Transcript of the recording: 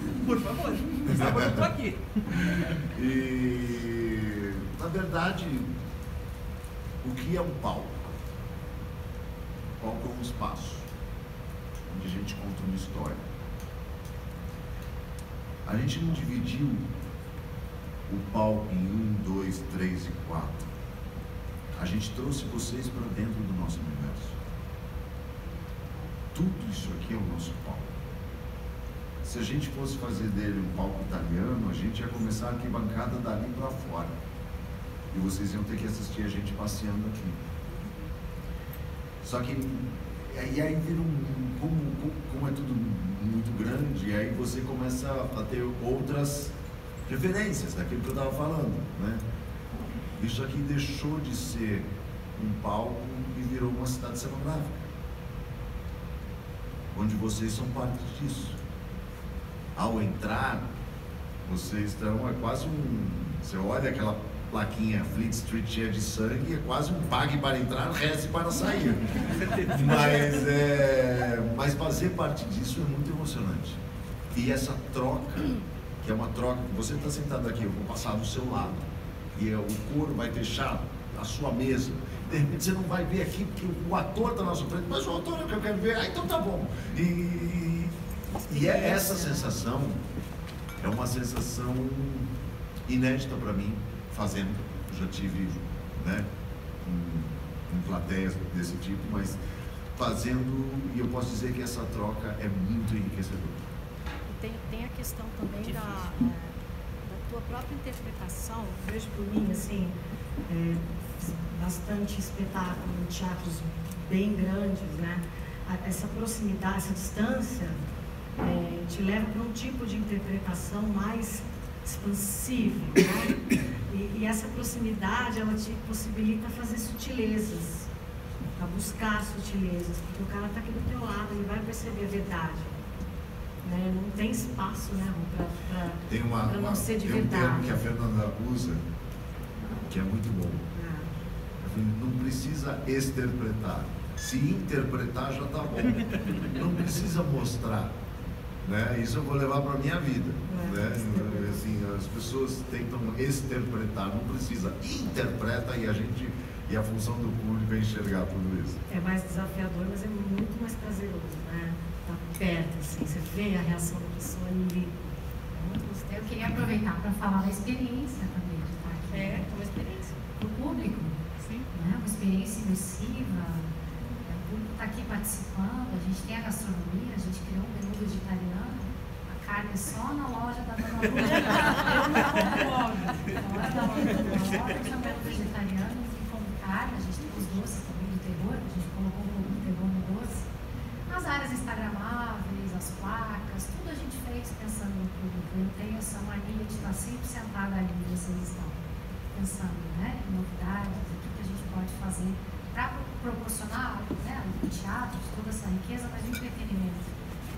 Por favor, eu estou aqui. E, na verdade, o que é um palco? O palco é um espaço onde a gente conta uma história. A gente não dividiu o palco em um, dois, três e quatro. A gente trouxe vocês para dentro do nosso universo. Tudo isso aqui é o nosso palco. Se a gente fosse fazer dele um palco italiano, a gente ia começar a arquibancada dali para fora. E vocês iam ter que assistir a gente passeando aqui. Só que e aí vira um. Como, como é tudo muito grande, e aí você começa a ter outras referências daquilo que eu estava falando. Né? Isso aqui deixou de ser um palco e virou uma cidade cenográfica. Onde vocês são parte disso. Ao entrar, vocês estão, é quase um. Você olha aquela plaquinha Fleet Street cheia de sangue, é quase um pague para entrar, reze para sair. mas, é, mas fazer parte disso é muito emocionante. E essa troca, que é uma troca, você está sentado aqui, eu vou passar do seu lado, e é, o couro vai fechar a sua mesa. De repente você não vai ver aqui porque o ator está na sua frente, mas o ator é o que eu quero ver, ah, então tá bom. E, e é essa sensação, é uma sensação inédita para mim, fazendo. Já tive né, em, em plateias desse tipo, mas fazendo, e eu posso dizer que essa troca é muito enriquecedora. Tem, tem a questão também da, é, da tua própria interpretação. Vejo por mim, assim, é, bastante espetáculo teatros bem grandes, né? Essa proximidade, essa distância é, te leva para um tipo de interpretação mais expansiva, né? E, e, essa proximidade, ela te possibilita fazer sutilezas, a buscar sutilezas, porque o cara está aqui do teu lado, ele vai perceber a verdade. Né? Não tem espaço, né, para não ser de tem verdade. Tem um termo que a Fernanda usa, que é muito bom. Ah. Não precisa exterpretar. Se interpretar já está bom. Não precisa mostrar. Né? Isso eu vou levar para a minha vida. É, né? assim, as pessoas tentam exterpretar, não precisa, interpreta e a gente e a função do público é enxergar tudo isso. É mais desafiador, mas é muito mais prazeroso, né? Tá perto, assim, você vê a reação da pessoa ali. Eu queria aproveitar para falar da experiência também de estar aqui. É, uma experiência. Para o público. Sim. Né? Uma experiência imersiva. O público está aqui participando, a gente tem a gastronomia, a gente criou um menu vegetariano carne só na loja da Dona Lúcia. Eu não concordo. Na loja da Dona Lúcia, também vegetariano, e como a gente tem os doces também do terror, a gente colocou um pouco do terror no doce. As áreas instagramáveis, as placas, tudo a gente fez pensando no público. Eu tenho essa mania de estar sempre sentada ali vocês estão, pensando né, em novidades, o que a gente pode fazer para proporcionar né, o teatro, toda essa riqueza, mas o entretenimento.